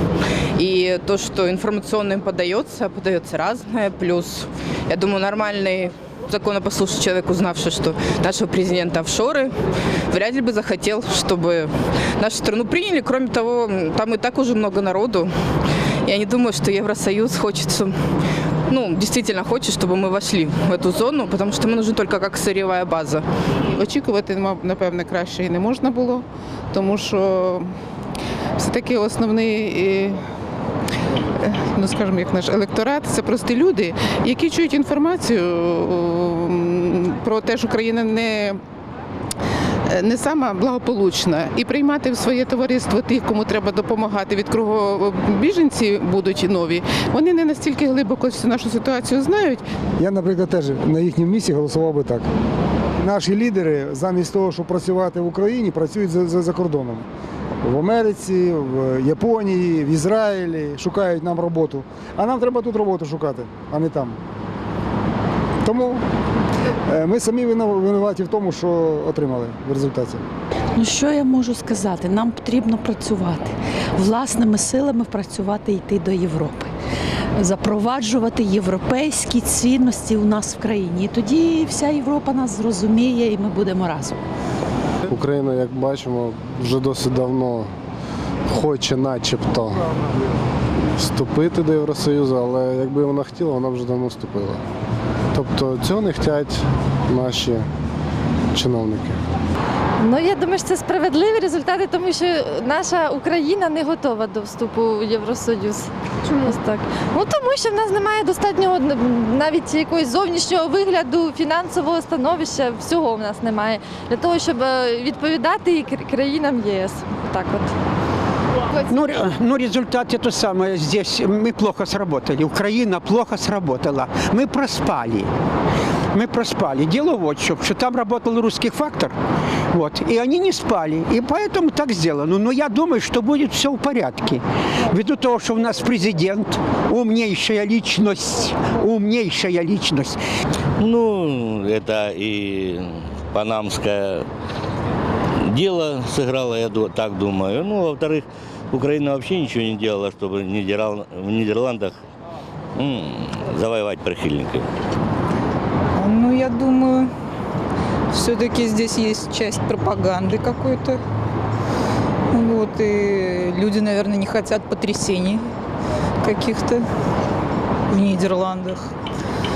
И то, что информационно им подается, подается разное. Плюс, я думаю, нормальный законопослушный человек, узнавший, что нашего президента офшоры, вряд ли бы захотел, чтобы нашу страну приняли. Кроме того, там и так уже много народу. Я не думаю, что Евросоюз хочет, ну, действительно хочет, чтобы мы вошли в эту зону, потому что мы нужны только как сырьевая база. Очікувати, напевне, краще і не можна було, тому що все-таки основний. Е, ну, скажімо, як наш електорат, це прості люди, які чують інформацію про те, що Україна не не сама благополучна і приймати в своє товариство тих, кому треба допомагати від кругу біженці будуть нові. Вони не настільки глибоко цю нашу ситуацію знають, Я, наприклад, теж на їхньому місці голосував би так. Наші лідери, замість того, щоб працювати в Україні, працюють за, за, за кордоном. В Америці, в Японії, в Ізраїлі шукають нам роботу. А нам треба тут роботу шукати, а не там. Тому е, ми самі винуваті в тому, що отримали в результаті. Ну що я можу сказати? Нам потрібно працювати власними силами працювати йти до Європи, запроваджувати європейські цінності у нас в країні. І тоді вся Європа нас зрозуміє, і ми будемо разом. Україна, як бачимо, вже досить давно хоче начебто вступити до Євросоюзу, але якби вона хотіла, вона б вже давно вступила. Тобто цього не хочуть наші чиновники. Ну я думаю, що це справедливі результати, тому що наша Україна не готова до вступу в Євросоюз. Чому Ось так? Ну тому що в нас немає достатнього навіть якогось зовнішнього вигляду, фінансового становища. Всього в нас немає для того, щоб е, відповідати і кр- країнам ЄС. Так от. Ну, ре- ну, результат это самое. Здесь мы плохо сработали. Украина плохо сработала. Мы проспали. Мы проспали. Дело вот в чем, что там работал русский фактор, вот, и они не спали. И поэтому так сделано. Но я думаю, что будет все в порядке. Ввиду того, что у нас президент, умнейшая личность, умнейшая личность. Ну, это и панамское дело сыграло, я так думаю. Ну, во-вторых, Украина вообще ничего не делала, чтобы в Нидерландах завоевать прихильников. Ну, я думаю, все-таки здесь есть часть пропаганды какой-то. Вот, и люди, наверное, не хотят потрясений каких-то в Нидерландах.